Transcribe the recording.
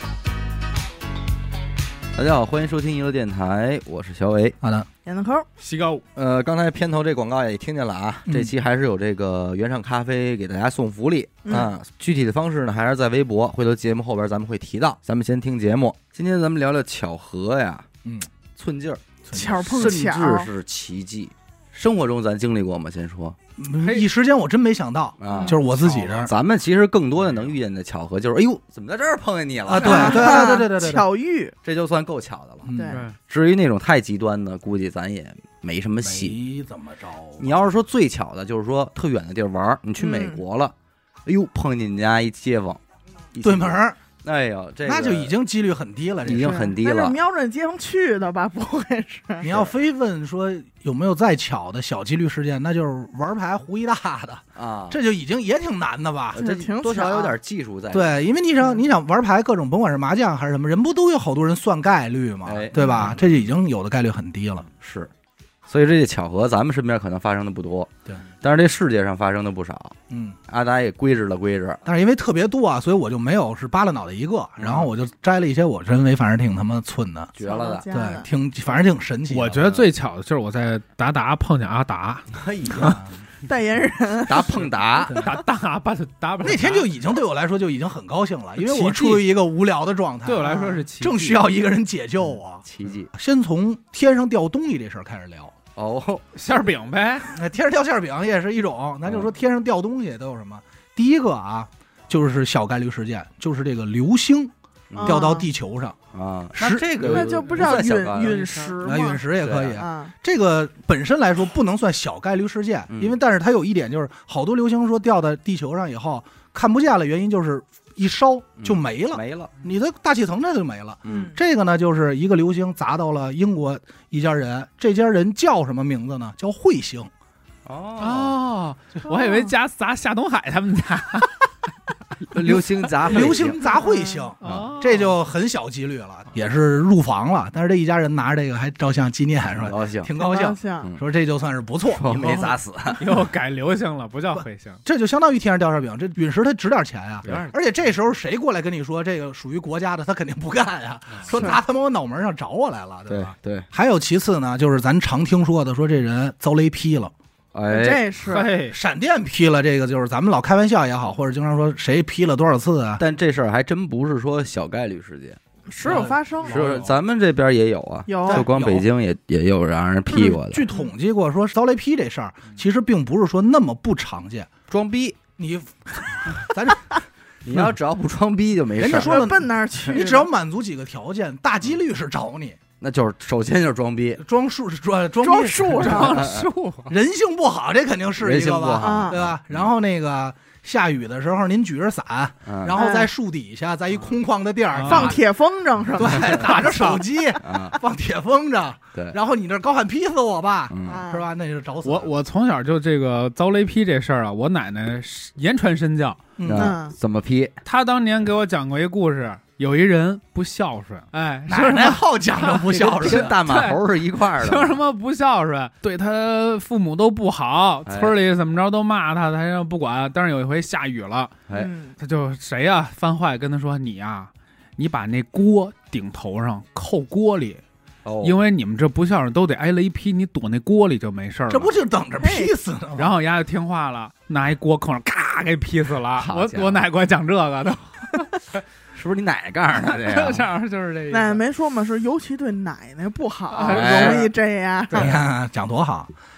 大家好，欢迎收听一乐电台，我是小伟。好的，点个扣，西高，呃，刚才片头这广告也听见了啊，嗯这期还是有这个原上咖啡给大家送福利、嗯啊。具体的方式呢，还是在微博，回头节目后边咱们会提到。咱们先听节目，今天咱们聊聊巧合呀，嗯，寸劲儿，巧碰甚至巧， 是奇迹。生活中咱经历过吗？先说嘿一时间我真没想到，啊，就是我自己这儿咱们其实更多的能遇见的巧合，就是哎呦，怎么在这儿碰见你了啊，对 对对对对对对，巧遇，这就算够巧的了。嗯对至于那种太极端的，估计咱也没什么戏。没怎么着，你要是说最巧的，就是说特远的地儿玩儿，你去美国了，哎呦，碰见你家一街坊，一嗯对门，儿，哎呦，这个那就已经几率很低了。这已经是很低那了是瞄准街坊去的吧？不会是？你要非问说有没有再巧的小几率事件，那就是玩牌胡一大的，啊，这就已经也挺难的吧呃？这挺这多少巧有点技术在，，对，因为你想嗯你想玩牌各种，甭管是麻将还是什么，人不都有好多人算概率嘛哎，对吧？嗯这就已经有的概率很低了。是，所以这些巧合咱们身边可能发生的不多，对，但是这世界上发生的不少，嗯，阿达也归置了归 置，但是因为特别多啊，所以我就没有是扒拉脑袋一个，嗯然后我就摘了一些我认为反正挺他妈寸的， 绝了的，对对，挺反正挺神奇的。我觉得最巧的就是我在达达碰见阿达，哎呀，啊代 言人达碰达，达达巴达达巴那天就已经对我来说就已经很高兴了，因为我奇迹处于一个无聊的状态，对我来说是奇迹正需要一个人解救我。奇迹先从天上掉东西这事儿开始聊。哦，馅儿饼呗，那天上掉馅儿饼也是一种，咱就嗯说天上掉东西都有什么？第一个啊，就是小概率事件，就是这个流星嗯掉到地球上，啊，石那这个那就不知道算小概率陨陨石那吗？陨石也可以对。啊，这个本身来说不能算小概率事件，嗯因为但是它有一点就是，好多流星说掉到地球上以后看不见了，原因就是一烧就没了，没了，你的大气层它就没了。嗯，这个呢，就是一个流星砸到了英国一家人，这家人叫什么名字呢？叫彗星。哦，哦，我还以为加砸夏东海他们家，流星砸流彗星砸彗星，哦这就很小几率嗯了，也是入房了。但是这一家人拿着这个还照相纪念，很说嗯高兴，挺挺高兴，兴，嗯说这就算是不错。你没砸死， 又改流星了，不叫彗星，这就相当于天上掉馅饼，这陨石它值点钱啊。对而且这时候谁过来跟你说这个属于国家的，他肯定不干呀，说是拿他妈我脑门上找我来了，对吧？对，还有其次呢，就是咱常听说的，说这人遭雷劈了，哎，这是嘿，闪电劈了，这个就是咱们老开玩笑也好，或者经常说谁劈了多少次啊？但这事儿还真不是说小概率事件，时嗯有发生，是是咱们这边也有啊，哦有就光北京也也有让人劈过的，据统计过，说遭雷劈这事儿其实并不是说那么不常见。装逼，你，咱这你要只要不装逼就没人事家儿，说了，奔那儿去的，你只要满足几个条件，大几率是找你那就是首先就是装逼，嗯装树装装装逼啊树上撞树，人性不好，这肯定是人一性个不吧，好，啊对吧？然后那个下雨的时候，您举着伞，嗯然后在树底下，在一空旷的地儿啊打放铁风筝什么对，打着手机，啊，放铁风筝，对，然后你这高喊劈死我吧，的嗯，啊是？吧？那就找死我我从小就这个遭雷劈这事儿啊，我奶奶是言传身教， 嗯，那怎么劈？她当年给我讲过一故事，有一人不孝顺，哎，奶奶好讲究不孝顺，跟大马猴 是一块儿说什的，么不孝顺，对他父母都不好，哎村里怎么着都骂他，他又不管。但是有一回下雨了，哎，嗯，他就谁呀、翻坏跟他说：“你呀、你把那锅顶头上，扣锅里，哦因为你们这不孝顺都得挨雷劈，你躲那锅里就没事儿了。”这不就等着劈死呢吗？然后丫就听话了，拿一锅扣上，咔给劈死了。好我家伙我奶给我讲这个的，是不是你奶干的这这个？样 就是这意思奶奶没说嘛，是尤其对奶奶不好，哎啊容易这样。你 看讲多好，